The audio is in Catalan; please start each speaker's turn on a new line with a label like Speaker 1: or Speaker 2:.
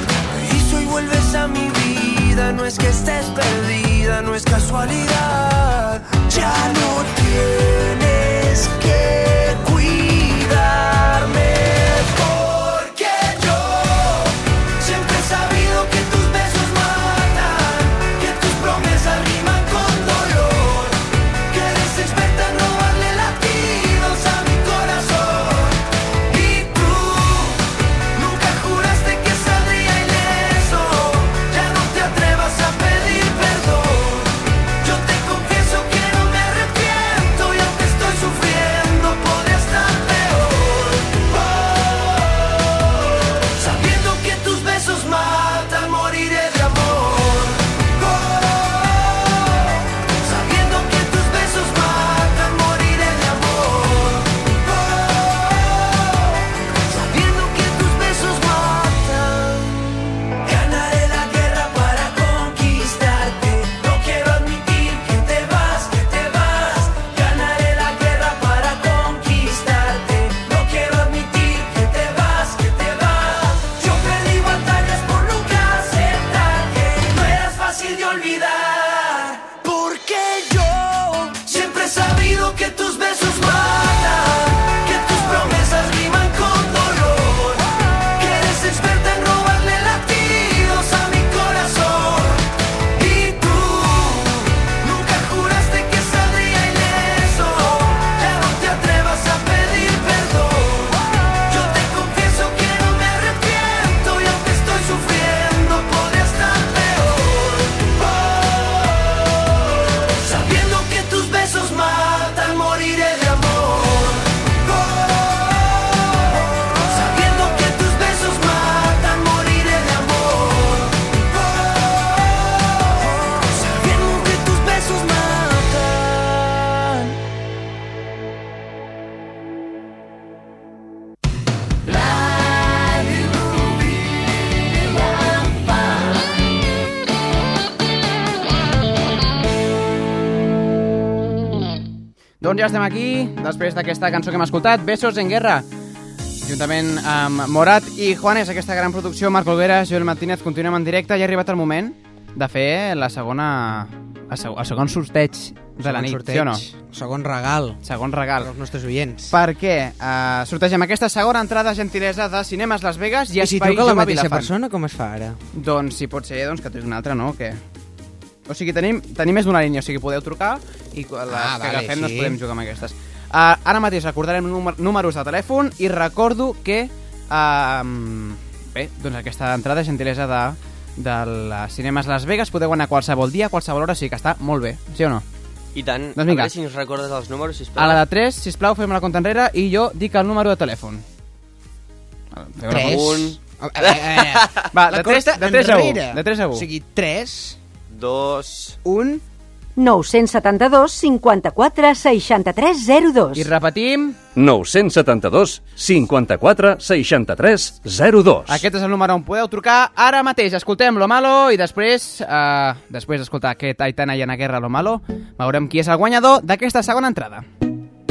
Speaker 1: Regreso y vuelves a mi vida, no es que estés perdida, no es casualidad. Ya no tienes que cuidarme porque yo siempre he sabido que tus besos matan, que tus promesas riman con dolor, que eres experta en robarle latidos a mi corazón. Y tú nunca juraste que saldría ileso, ya no te atrevas a pedir perdón. Yo te confieso que no me arrepiento y aunque estoy sufriendo podría estar peor. Oh, sabiendo que tus besos matan, moriré de amor. Oh, sabiendo que tus besos matan, moriré de amor. Oh, Sabiendo que tus besos matan, ganaré la guerra para conquistarte. No quiero admitir que te vas, que te vas. Ganaré la guerra para conquistarte. No quiero admitir que te vas, que te vas. Yo perdí batallas por nunca aceptar que no eras fácil de olvidar. Porque yo siempre he sabido que tus besos matan. Que tus promesas riman con dolor Que eres experta en robarle latidos a mi corazón Y tú nunca juraste que saldría ileso Ya no te atrevas a pedir perdón Yo te confieso que no me arrepiento Y aunque estoy sufriendo podría estar peor Oh, Sabiendo que tus besos matan moriré de amor Sabiendo que tus besos matan, moriré de amor. Oh, sabiendo que tus besos matan.
Speaker 2: Doncs ja estem aquí, després d'aquesta cançó que hem escoltat, Besos en Guerra, juntament amb Morat i Juanes, aquesta gran producció, Marc Olvera, Joel Martínez, continuem en directe, ja ha arribat el moment de fer la segona... el seg- el segon sorteig de la
Speaker 3: Segon
Speaker 2: nit,
Speaker 3: sorteig,
Speaker 2: sí o no?
Speaker 3: Segon regal.
Speaker 2: Segon regal.
Speaker 3: Dels nostres oients.
Speaker 2: Perquè uh, sortegem aquesta segona entrada gentilesa de Cinemes Las Vegas i,
Speaker 3: I si
Speaker 2: Espai
Speaker 3: truca la
Speaker 2: Jove
Speaker 3: mateixa
Speaker 2: Vilafant.
Speaker 3: persona, com es fa ara?
Speaker 2: Doncs si pot ser, doncs que truqui una altra, no? O què? O sigui, tenim, tenim més d'una línia, o sigui, podeu trucar i quan les
Speaker 3: Ah,
Speaker 2: que
Speaker 3: vale,
Speaker 2: agafem no es
Speaker 3: sí.
Speaker 2: podem jugar amb aquestes. Uh, ara mateix recordarem númer- números de telèfon i recordo que... Uh, bé, doncs aquesta entrada, gentilesa de, de les Cinemes Las Vegas, podeu anar qualsevol dia, qualsevol hora, o sigui que està molt bé, sí o no?
Speaker 4: I tant.
Speaker 2: Doncs vinga.
Speaker 4: A veure si ens recordes els números, sisplau.
Speaker 2: A la de 3, sisplau, fem la compta enrere i jo dic el número de telèfon. Feu una
Speaker 3: Tres.
Speaker 2: compta.
Speaker 3: A veure, a veure, a veure.
Speaker 2: Va, de
Speaker 3: La
Speaker 2: tres-
Speaker 3: costa
Speaker 2: de tres a un,
Speaker 3: enrere.
Speaker 2: de tres a un.
Speaker 3: O sigui, 3...
Speaker 4: 2...
Speaker 3: 1...
Speaker 5: 972 54 63 02.
Speaker 2: I repetim,
Speaker 6: 972 54 63 02.
Speaker 2: Aquest és el número on podeu trucar ara mateix. Escoltem Lo Malo i després, eh, després d'escoltar aquest Aitana i Ana Guerra Lo Malo, veurem qui és el guanyador d'aquesta segona entrada.